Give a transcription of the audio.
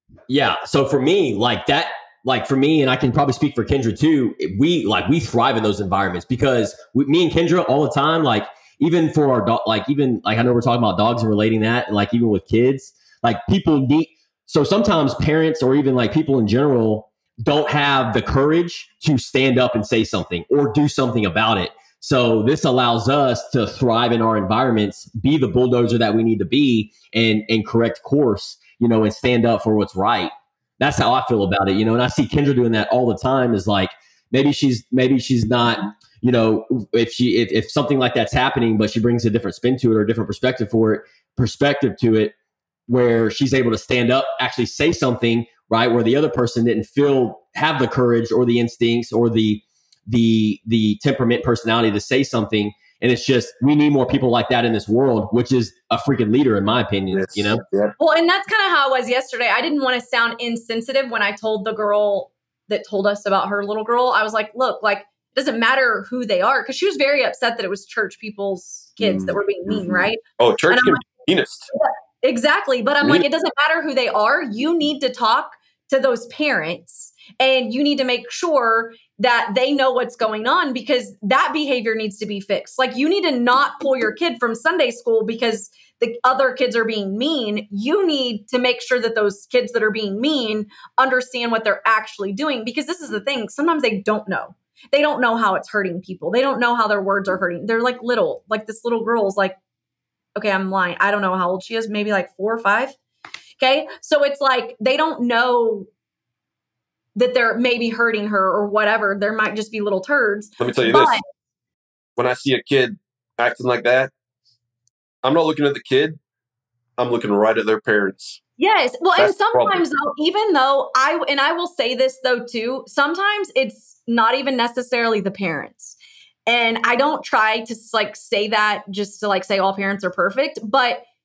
Yeah. So for me, like that, like for me, and I can probably speak for Kendra too. We like we thrive in those environments because we, me and Kendra all the time, like even for our dog, like even like I know we're talking about dogs and relating that, and like even with kids, like people need. So sometimes parents or even like people in general don't have the courage to stand up and say something or do something about it. So this allows us to thrive in our environments, be the bulldozer that we need to be, and and correct course you know, and stand up for what's right. That's how I feel about it, you know. And I see Kendra doing that all the time. Is like maybe she's maybe she's not, you know, if she if, if something like that's happening, but she brings a different spin to it or a different perspective for it, perspective to it, where she's able to stand up, actually say something, right, where the other person didn't feel have the courage or the instincts or the the the temperament personality to say something. And it's just we need more people like that in this world, which is a freaking leader, in my opinion. Yes. You know, Yeah. Well, and that's kind of how it was yesterday. I didn't want to sound insensitive when I told the girl that told us about her little girl. I was like, look, like, it doesn't matter who they are. Cause she was very upset that it was church people's kids that were being mean, Mhm. right? Oh, church And I'm can be meanest. Exactly. But I'm Really? like, it doesn't matter who they are. You need to talk to those parents and you need to make sure that they know what's going on because that behavior needs to be fixed. Like, you need to not pull your kid from Sunday school because the other kids are being mean. You need to make sure that those kids that are being mean understand what they're actually doing because this is the thing. Sometimes they don't know. They don't know how it's hurting people. They don't know how their words are hurting. They're like little, like this little girl is like, okay, I'm lying. I don't know how old she is, maybe like four or five. Okay. So it's like they don't know that they're maybe hurting her or whatever. There might just be little turds. Let me tell you But this: when I see a kid acting like that, I'm not looking at the kid. I'm looking right at their parents. yes. Well, That's and sometimes though, even though I and I will say this though too, sometimes it's not even necessarily the parents. And I don't try to like say that just to like say all parents are perfect, but